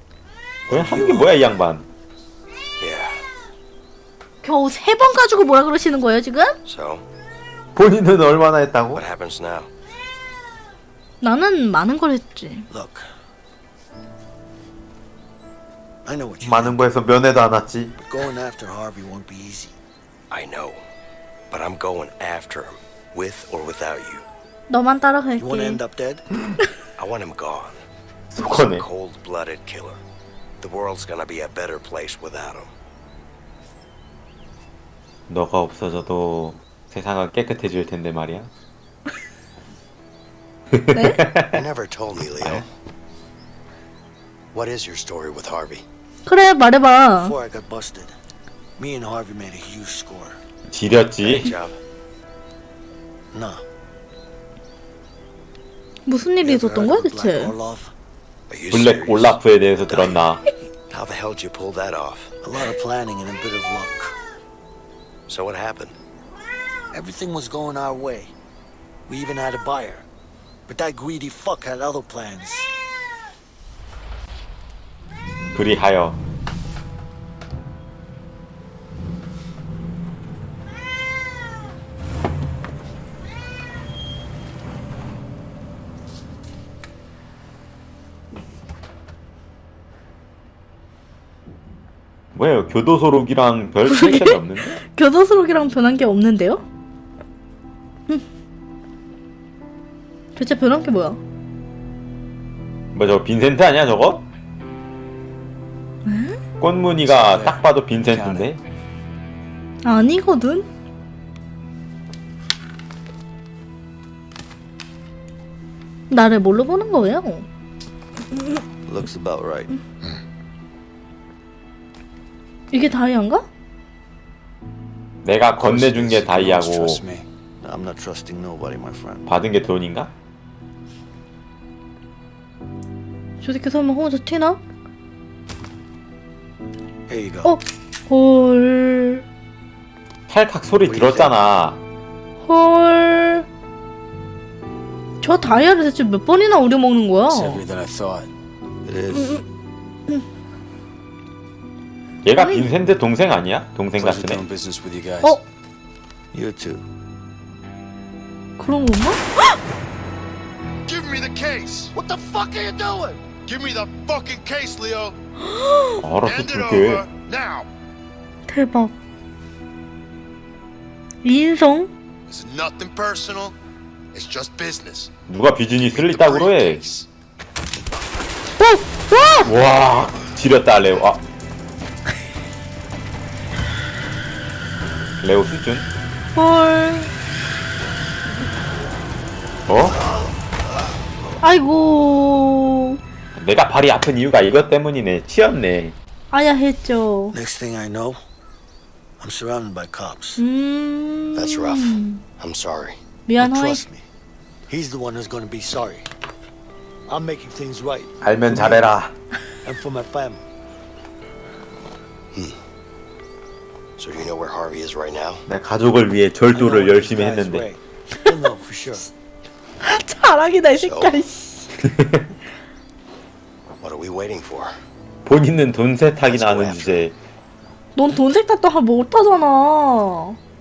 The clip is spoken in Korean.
왜 하는 게 뭐야 이 양반? 겨우 세 번 가지고 뭐라 그러시는 거예요 지금? So, 본인은 얼마나 했다고? what happens now? 나는 많은 걸 했지. Look. I know what you 많은 거에서 면회도 안 왔지. think. Going after Harvey won't be easy. I know. But I'm going after him, with or without you. 너만 You want to 따라갈게. end up dead? I want him gone. 스코네. Cold-blooded killer. The world's gonna be a better place without him. 너가 없어져도 세상은 깨끗해질 텐데 말이야. You never told me, Leo. What is your story with Harvey? 그래 말해봐. Before I got busted, me and Harvey made a huge score. 지렸지. Job. No. 무슨 일이 있었던 거야 대체? 블랙? 올라프에 대해서 들었나? How the hell did you pull that off? A lot of planning and a bit of luck. So what happened? Everything was going our way. We even had a buyer. But that greedy fuck had other plans. 그리하여 뭐예요? 교도소록이랑 별 차이점이 없는데? 교도소록이랑 변한 게 없는데요? 흠. 대체 변한 게 뭐야? 뭐 저거 빈센트 아니야 저거? 꽃무늬가 딱 봐도 빈센트인데? 아니거든. 나를 뭘로 보는 거예요? Looks about right. 이게 다이아인가? 내가 건네준 게 다이아고 I'm not trusting nobody, my friend. 받은 게 돈인가? 저 새끼 설마 혼자 튀나? Here you go. 어? 헐. 탈칵 소리 들었잖아 헐. 저 다이아를 대체 몇 번이나 우려먹는 거야? than I thought. It is. 얘가 아니. 빈센트 동생 아니야? 동생 Pleasure 같은 애? doing business with you guys. 어? You too. 그런 건가? Give me the case! What the fuck are you doing? Give me the fucking case, Leo! 알았어 Hand it 줄게 over now! 대박. 인성? It's nothing personal. It's just business. 누가 비즈니스를 The 이따구로 해 briefcase. 어! 와! 와 지렸다 레오 아 레오 수준 헐. 어? 아이고. 내가 발이 아픈 이유가 이것 때문이네 치였네 아야 했죠. Next thing I know, I'm surrounded by cops. 음. That's rough. I'm sorry. 미안 하이. trust me, he's the one who's going to be sorry. I'm making things right, 알면 잘해라 and for my family. So do you know where Harvey is right now? 내 가족을 위해 절도를 열심히 했는데 weigh. You'll know for sure. 자랑이다 이 새끼야. 씨. What are we waiting for? 본인은 돈 세탁이나 하는 주제에 넌돈 세탁도 하- 못하잖아.